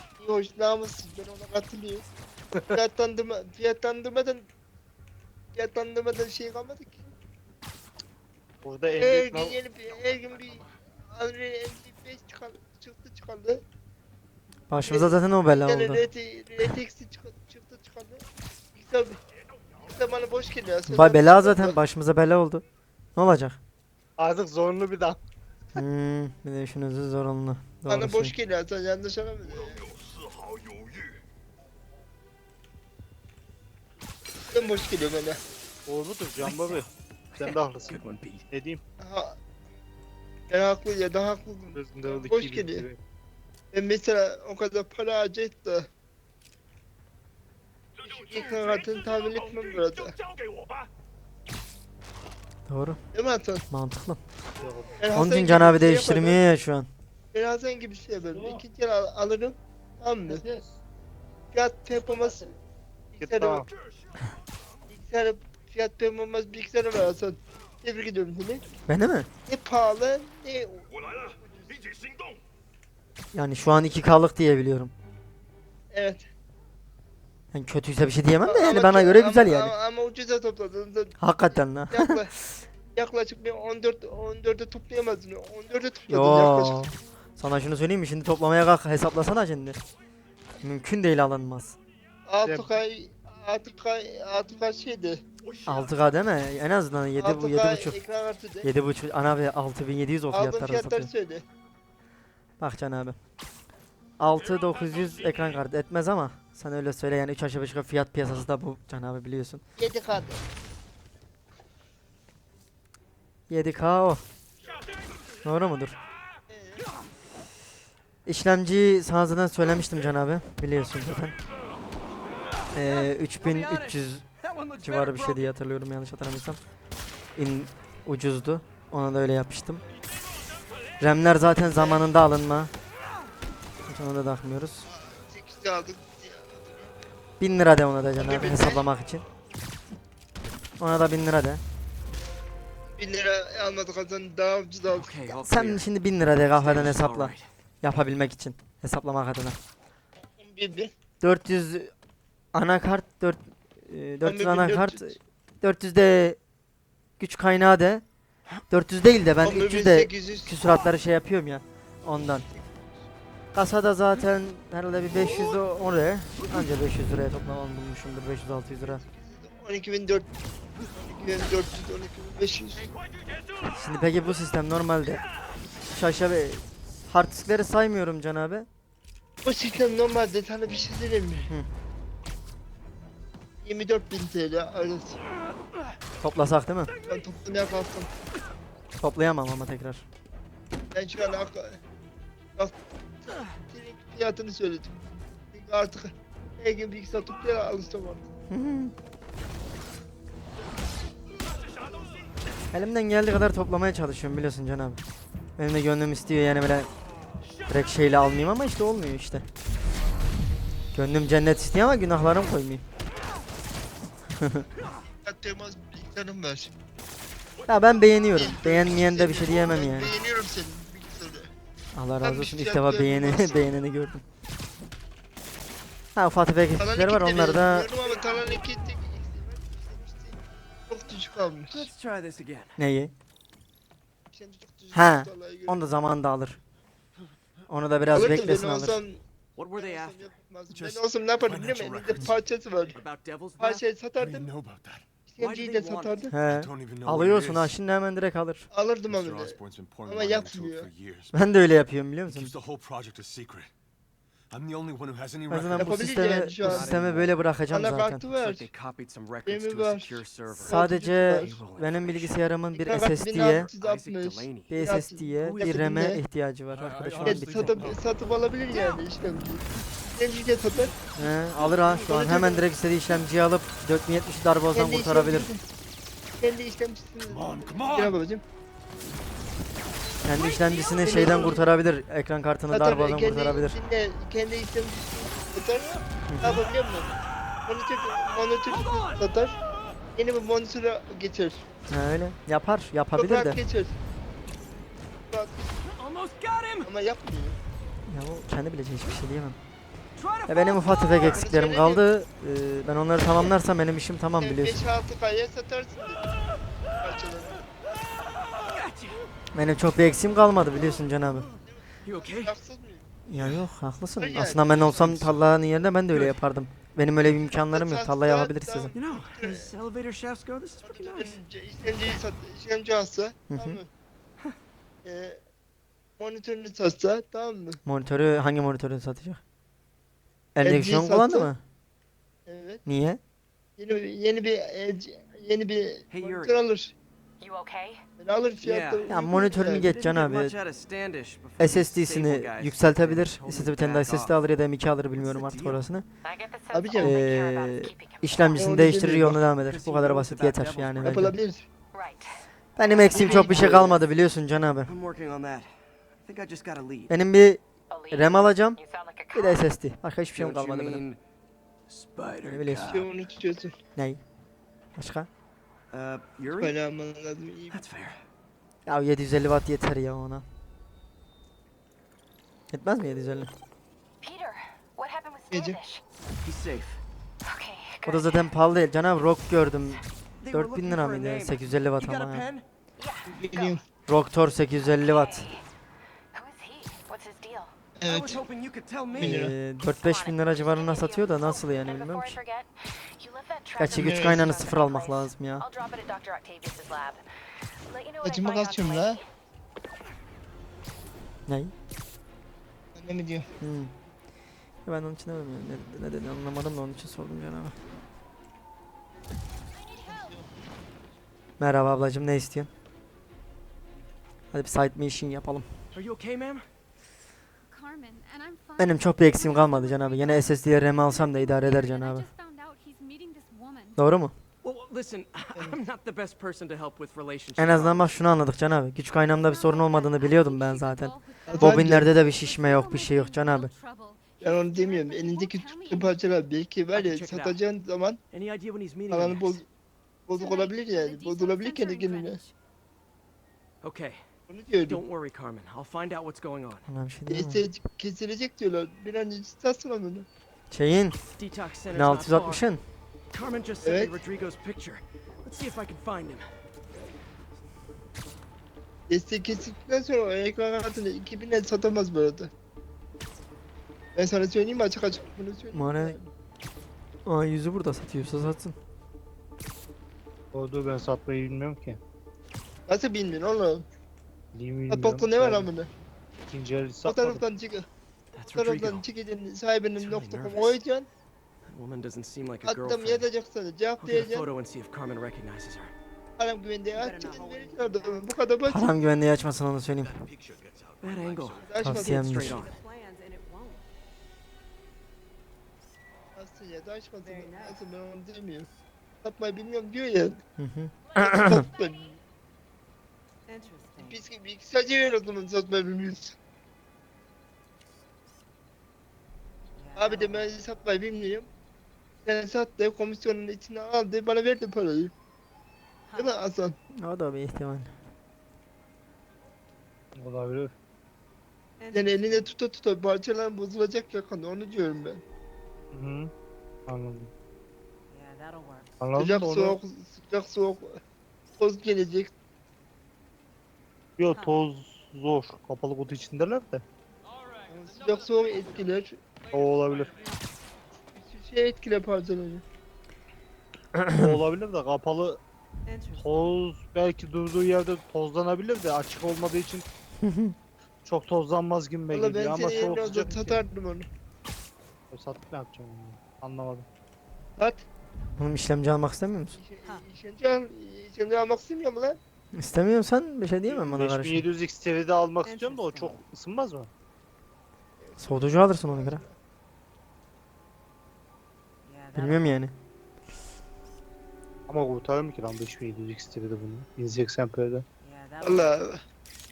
İyi hoş namussuz ben ona katılıyorum. fiyatlandırma, fiyatlandırmadan fiyatlandırmadan şey kalmadı ki. Burada en Her büyük gün bir, her gün bir Unreal Engine 5 çıkardı, çıktı çıkardı. Başımıza zaten o bela Yani oldu. RTX'i çıktı çıktı çıkardı. İşte, işte bana boş geliyor. Ba bela zaten başımıza bela oldu. Ne olacak? artık zorunlu bir daha. Hmm, bir de şunun zorunlu. Bana Doğrusu. boş geliyor sen yanlış anlamadın. Ben boş geliyor bana. Doğrudur Can Baba. Sen de haklısın. Ne diyeyim? Ha, ben haklı ya da haklı. Gözünde öyle Boş iki geliyor. Ben mesela o kadar para harcayıp da ekran kartını tahmin etmem burada. Doğru. Değil mi Hasan? Mantıklı. Ben Onun Hasan için gibi Can abi şey değiştirmiyor ya şu an. Ben Hasan gibi bir şey yaparım. İkinci el al- alırım. Tamam mı? Fiyat performans bilgisayarı Tamam. bilgisayarı fiyat performans bilgisayarı var Hasan. Tebrik ediyorum seni. Beni mi? Ne pahalı ne. Yani şu an 2K'lık diye biliyorum. Evet. Yani kötüyse bir şey diyemem de yani Ama- bana göre ama- güzel yani. Ama, ama ucuza topladığında Hakikaten lan. yakla, yaklaşık bir 14 14'e toplayamazdın. 14'e topladın yaklaşık. Yo. Sana şunu söyleyeyim mi? Şimdi toplamaya kalk hesaplasana şimdi. Mümkün değil alınmaz. 6K 6K 6K şeydi. 6K değil mi? En azından 7 bu 6K 7.5. ekran kartı de. 7.5 ana ve 6700 o fiyatlara fiyatları satıyor. söyle. Bak Can abi. 6900 ekran kartı etmez ama sen öyle söyle yani 3 aşağı 5 yukarı fiyat piyasası da bu Can abi biliyorsun. 7K. 7K o. Doğru mudur? İşlemci sana zaten söylemiştim Can abi. Biliyorsun zaten. Ee, 3300 That one looks civarı bir şey diye hatırlıyorum yanlış hatırlamıyorsam. İn ucuzdu. Ona da öyle yapmıştım. RAM'ler zaten zamanında alınma. Ona da takmıyoruz. 8 aldık. 1000 lira de ona da Can Tabii abi bir de- hesaplamak için. Ona da 1000 lira de. 1000 lira almadık Hasan daha ucuz aldık. Okay, Sen şimdi 1000 lira de kahveden hesapla. Yapabilmek için. Hesaplamak adına. 11 bin. 400 anakart 4 e, 400 11.400. anakart 400 de güç kaynağı de 400 değil de ben 300 de 11.800. küsuratları şey yapıyorum ya ondan. Kasada zaten herhalde bir 500 de oraya. Anca 500 liraya toplamam bulmuşumdur 500-600 lira. 12.400 12.400 12.500 Şimdi peki bu sistem normalde şaşa ve hard diskleri saymıyorum Can abi. Bu sistem normalde sana bir şey söyleyeyim mi? Hı. 24.000 TL arası. Toplasak değil mi? Ben toplamaya kalktım. Toplayamam ama tekrar. Ben şu an ak- bak direkt fiyatını söyledim. Çünkü artık her gün bilgisayar toplayarak alıştım artık. Elimden geldiği kadar toplamaya çalışıyorum biliyorsun Can abi. Benim de gönlüm istiyor yani böyle direkt şeyle almayayım ama işte olmuyor işte. Gönlüm cennet istiyor ama günahlarım koymayayım. Temas bilgisayarım var. Ya ben beğeniyorum. Beğenmeyen de bir şey diyemem yani. Beğeniyorum bilgisayarı. Allah razı olsun. İlk defa beğeni beğeneni gördüm. Ha ufak tefek Talan eksikler var onları da beğeniyorum ama Talan 2 tek çok düşük again. neyi? Ha. Onu da zamanında alır. Onu da biraz beklesin alır. What were they after? Yapmazdım. Just Ben olsam ne yapardım biliyor musun? records. parçası var. Parçayı didn't satardım. İşlemciyi de satardım. He. Alıyorsun ha şimdi hemen direkt alır. Alırdım been pouring Ama yapmıyor. Ben de öyle yapıyorum biliyor musun? I'm the only one who has any En record. azından bu şu bu an. sistemi böyle bırakacağım zaten. Anakartı Looks var. like they copied some records Demir to a var. secure server. Sadece Var. benim bilgisayarımın bir SSD'ye, 1660. Isaac Delaney. bir SSD'ye, bir RAM'e ihtiyacı var arkadaşlar. satıp, satıp alabilir yani işlemciyi. İşlemciyi de satar. He, alır ha şu an hemen direkt istediği işlemciyi alıp 4070 darbozdan Kendi kurtarabilir. işlemcisini- Kendi işlemcisini. Gel babacım. Kendi işlemcisini şeyden kurtarabilir. Ekran kartını Satar, darbozdan kendi, kurtarabilir. Kendi işlemcisini satar. Ne yapabiliyor musun? Monitör, monitör satar. Yeni bir monitöre geçer. Ha, öyle. Yapar, Çok yapabilir rahat de. geçer. Rahat. Almost got him! Ama yapmıyor. Ya o kendi bileceği hiçbir şey diyemem. Ya benim ufak tefek eksiklerim kaldı. Ee, ben onları tamamlarsam benim işim tamam biliyorsun. 5-6 kaya satarsın dedi. Parçaları. Benim çok bir eksiğim kalmadı biliyorsun Can abi. You okay? Haksız mıyım? Ya yok haklısın. Hayır, Aslında ben olsam haklısın. tallanın yerine ben de öyle yapardım. Benim öyle bir imkanlarım yok. Talla yapabiliriz sizin. You know, as elevator shafts go, this is pretty nice. İşlemci, işlemciyi sat, işlemci alsa, Hı tamam hı. mı? Ee, monitörünü satsa, tamam mı? Monitörü hangi monitörü satacak? An LG kullandı sattı. mı? Evet. Niye? Yeni yeni bir yeni bir Hey, monitör alır. You okay? Ben alır fiyatta. Yeah. Ya monitörünü yani. geç Can abi. SSD'sini yükseltebilir. İstese bir tane daha SSD alır ya da M2 alır bilmiyorum artık orasını. Abi canım. Ee, işlemcisini Onu değiştirir yoluna devam eder. Bu kadar basit yeter yani. Yapılabilir. Benim eksiğim çok bir şey kalmadı biliyorsun Can abi. Benim bir. RAM alacağım. Bir de. SSD. Başka hiçbir şeyim kalmadı benim. Öyle biliyorsun. onu tutuyorsun. Ney? Başka? Yuri? Böyle alman lazım. İyi. Ya 750 watt yeter ya ona. Yetmez mi 750? Peter, what happened with Gece. Standish? He's safe. Okay, O da zaten pahalı değil. Can abi Rock gördüm. They were 4000 looking lira mıydı? name. 850 watt ama ya. pen? Geliyorum. Rocktor 850 watt. Evet. Ee, 4-5 bin lira civarına satıyor da nasıl yani bilmiyorum ki. Gerçi güç kaynağını sıfır almak lazım ya. Acımı kaçıyorum la. Ney? Ne mi diyor? Hmm. Ben onun için demedim. Ne, ne dedi anlamadım da onun için sordum Can abi. Merhaba ablacım ne istiyorsun? Hadi bir side mission yapalım. Are you okay, ma'am? Carmen, and I'm fine. Benim çok bir eksiğim kalmadı Can abi. Yine SSD'ye RAM alsam da idare eder Can abi. Doğru mu? Well, listen, I'm not the best person to help with relationships. En azından bak şunu anladık Can abi. Güç kaynağımda bir sorun olmadığını biliyordum ben zaten. Bobinlerde de bir şişme yok bir şey yok Can abi. Ben onu demiyorum. Elindeki tuttuğun parçalar belki var ya satacağın zaman alanı boz, bozuk olabilir yani. Bozulabilir kendi kendine. Okay, Onu diyorum. don't worry, Carmen. I'll find out what's going on. Ona bir şey. Kesilecek, kesilecek diyorlar. Bir an önce onu. Şeyin Detox center's not far. 1660'ın. Carmen just sent me Evet. Rodrigo's picture. Let's see if I can find him. Destek kesildikten sonra o ekran kartını 2000'e satamaz bu arada. Ben sana söyleyeyim mi açık açık bunu söyleyeyim. Mane- Aa yüzü burada satıyorsa satsın. Orada ben satmayı bilmiyorum ki. Nasıl bilmiyorsun oğlum? Bilmiyorum. Bokta ne var amına? İkinci el O satmadım. taraftan çık. That's O Rodrigo. taraftan çıkacaksın sahibinin It's really nokta nervous. koyacaksın. That woman doesn't seem like a Adam girlfriend. yazacak sana cevap I'll get a diyeceksin. photo and see if Carmen recognizes her. Adam güvendiği açacaksın vereceksin adamı. Bu kadar basit. Param güvenliği açmasın onu söyleyeyim. Bad angle. Tavsiyemdir. Straight on. Aslında ya da açmasın. Nasıl ben onu demiyorum. Satmayı bilmiyorum diyor ya. Hı hı. Satmayı Biz gibi bilgisayarcı ver o zaman satmayı bilmiyoruz. Abi de ben satmayı bilmiyorum. Sen sat de komisyonun içine al de bana ver de parayı. Değil mi Hasan? O da bir ihtimal. Olabilir. Yani elinde tuta tuta parçalar bozulacak yakında onu diyorum ben. Hı. Anladım. Anladım Sıcak da onu... soğuk, sıcak soğuk toz gelecek. Yok toz zor. Kapalı kutu içindeler de. Sıcak soğuk etkiler. O olabilir. Şey etkiler parçaları. o olabilir de kapalı toz belki durduğu yerde tozlanabilir de açık olmadığı için çok tozlanmaz gibi Valla geliyor ben ama seni en soğuk fazla sıcak bir şey. satardım onu. Satıp ne yapacağım onu? Anlamadım. Sat. Oğlum işlemci almak istemiyor musun? İşlemci al, işlemci almak istemiyor mu lan? İstemiyorsan bir şey diyemem bana karşı. 5700 XT'de almak istiyorum da o çok ısınmaz mı? Soğutucu alırsın ona göre. Bilmiyorum yani. Ama kurtarır mı ki lan 5700 XT'de bunu? 1080 p'de. Valla.